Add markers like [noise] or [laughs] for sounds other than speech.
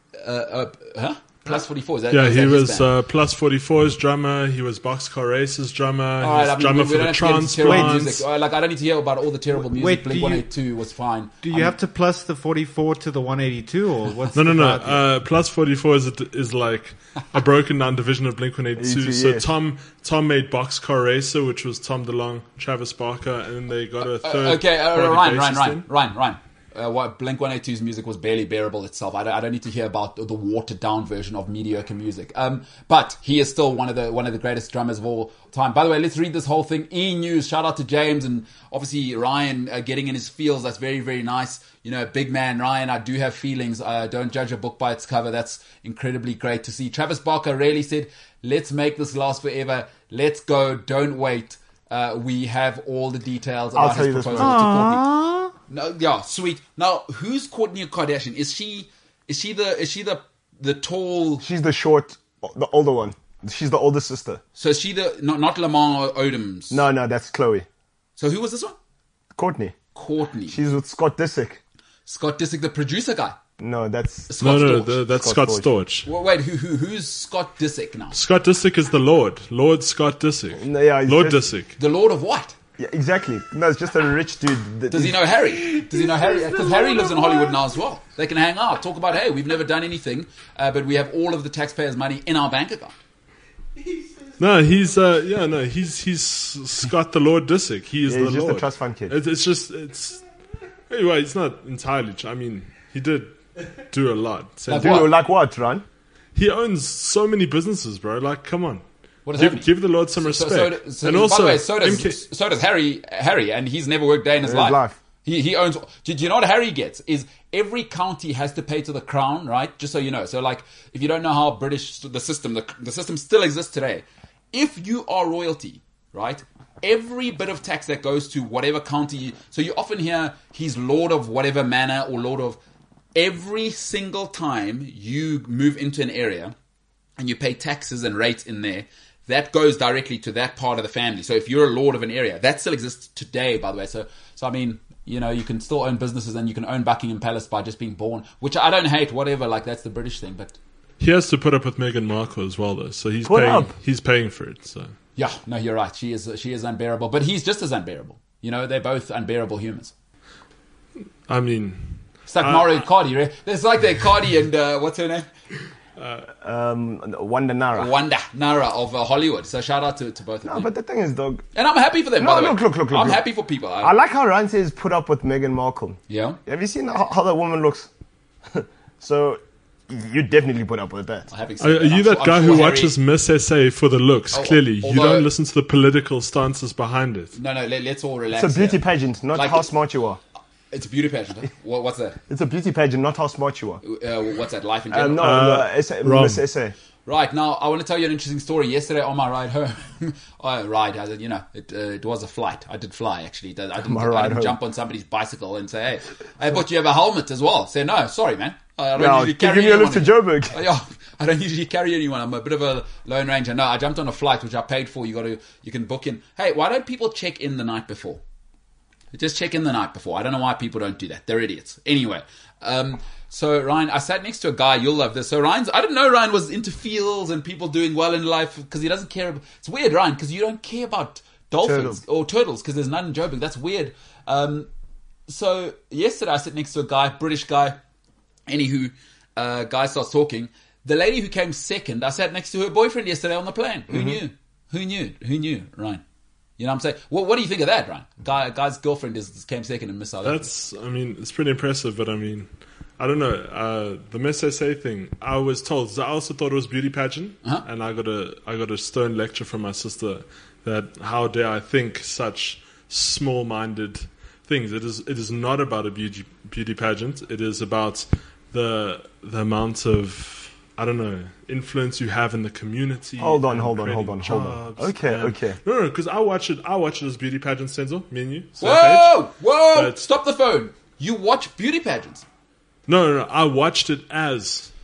Uh, uh, huh? Plus 44. Is that, Yeah, is he that his was band? uh, Plus 44's drummer. He was Boxcar Race's drummer. All right, he I was mean, uh, drummer we- we for the don't have to get into terrible music. Transplants. Uh, Like I don't need to hear about all the terrible music. Wait, do Blink you- 182 was fine. Do you have to plus the 44 to the 182 or what's No, no, the no. vibe here? Uh, plus 44 is, a, is like a broken down division of Blink [laughs] 182. So yes. Tom Tom made Boxcar Racer, which was Tom DeLonge, Travis Barker, and then they got a third. okay, uh, Friday Ryan, Ryan, bassist Ryan, in. Ryan, Ryan. Uh, what Blink 182's music was barely bearable itself. I don't, I don't need to hear about the watered down version of mediocre music. Um, but he is still one of the one of the greatest drummers of all time. By the way, let's read this whole thing. E News. Shout out to James and obviously Ryan uh, getting in his feels. That's very very nice. You know, big man Ryan. I do have feelings. Uh, don't judge a book by its cover. That's incredibly great to see. Travis Barker really said, "Let's make this last forever. Let's go. Don't wait." Uh, we have all the details about tell his you this proposal much. to Courtney. No, yeah, sweet. Now, who's Courtney Kardashian? Is she is she the is she the the tall? She's the short, the older one. She's the older sister. So is she the not not Lamar Odoms? No, no, that's Chloe. So who was this one? Courtney. Courtney. She's with Scott Disick. Scott Disick, the producer guy. No, that's Scott no, no, Storch. the, that's Scott Scott, Storch. Well, wait, who who who's Scott Disick now? Scott Disick is the Lord. Lord Scott Disick. No, yeah, he's Lord just- Disick. The Lord of what? yeah, exactly. No, it's just a rich dude. that- Does he know [laughs] Harry? Does he know Harry? Because Harry lives in Hollywood now as well. They can hang out, talk about hey, we've never done anything, uh, but we have all of the taxpayers' money in our bank account. No, he's uh, yeah, no, he's he's Scott the Lord Disick. He is Yeah, the he's just a Lord. trust fund kid. It's, it's just it's anyway. It's not entirely. tr- I mean, he did do a lot. So Like Do what? you like what, Ron? he owns so many businesses, bro. Like, come on, What does that give, mean? give the Lord some So- respect. So, so, and by also, the way, so does, MK so does Harry. Harry, and he's never worked a day in his In his life. life. He, he owns. Do do you know what Harry gets? Is every county has to pay to the crown, right? Just so you know. So, like, if you don't know how British the system, the, the system still exists today. If you are royalty, right? Every bit of tax that goes to whatever county. you- So you often hear he's lord of whatever manor or lord of. Every single time you move into an area, and you pay taxes and rates in there, that goes directly to that part of the family. So if you're a lord of an area, that still exists today, by the way. So, so I mean, you know, you can still own businesses and you can own Buckingham Palace by just being born, which I don't hate. Whatever, like that's the British thing, but he has to put up with Meghan Markle as well, though. So he's Put paying. up. He's paying for it. So yeah, no, you're right. She is she is unbearable, but he's just as unbearable. You know, they're both unbearable humans. I mean, It's Uh, like Mario Cardi, right? It's like the Cardi and uh, what's her name, Um, Wanda Nara. Wanda Nara of uh, Hollywood. So shout out to, to both of No, them, Ah, but the thing is, dog, and I'm happy for them. by No, the way. look, look, look, look, I'm look. happy for people. I, I like how Ryan says put up with Meghan Markle. yeah, Have you seen how, how that woman looks? [laughs] so you definitely put up with that. having are, said are you I'm that sure- guy I'm who sure Harry- watches Miss SA for the looks? Clearly, you although- don't listen to the political stances behind it. No, no, let, let's all relax. It's a beauty here. pageant, not Like how it's- smart you are. It's a beauty pageant. huh? What, what's that? It's a beauty pageant, not how smart you are. Uh, what's that? Life in general. Um, no, Uh, no, SA, wrong. Miss SA. Right now, I want to tell you an interesting story. Yesterday on my ride home, [laughs] I ride, I, you know, it, uh, it was a flight. I did fly actually. I didn't, My I ride didn't home. jump on somebody's bicycle and say, "Hey, hey, but you have a helmet as well." Say, "No, sorry, man. I don't Now, usually give carry me a anyone lift to in." Joburg. Oh, yeah, [laughs] I don't usually carry anyone. I'm a bit of a lone ranger. No, I jumped on a flight which I paid for. You got to, you can book in. Hey, why don't people check in the night before? Just check in the night before. I don't know why people don't do that. They're idiots. Anyway, um, so Ryan, I sat next to a guy. You'll love this. So Ryan's, I didn't know Ryan was into fields and people doing well in life because he doesn't care. ab- It's weird, Ryan, because you don't care about dolphins Turtles. or turtles because there's none in Joburg. That's weird. Um, so yesterday I sit next to a guy, British guy. Anywho, uh, guy starts talking. The lady who came second, I sat next to her boyfriend yesterday on the plane. Who Mm-hmm. knew? Who knew? Who knew? Ryan. You know what I'm saying? What, what do you think of that, Ryan? Guy, guy's girlfriend is, came second in Miss South Africa. That's, I mean, it's pretty impressive, but I mean, I don't know. Uh, the Miss SA thing, I was told, so I also thought it was beauty pageant, Uh-huh. and I got a, I got a stern lecture from my sister that how dare I think such small-minded things. It is, it is not about a beauty beauty pageant. It is about the the amount of I don't know influence you have in the community. Hold on, and hold on, creating hold on, hold on. jobs Okay, and- okay. No, no, because I watch it. I watch it as beauty pageant, Senzo, me and you. same page. Whoa! Whoa! But- Stop the phone. You watch beauty pageants. No, no, no. I watched it as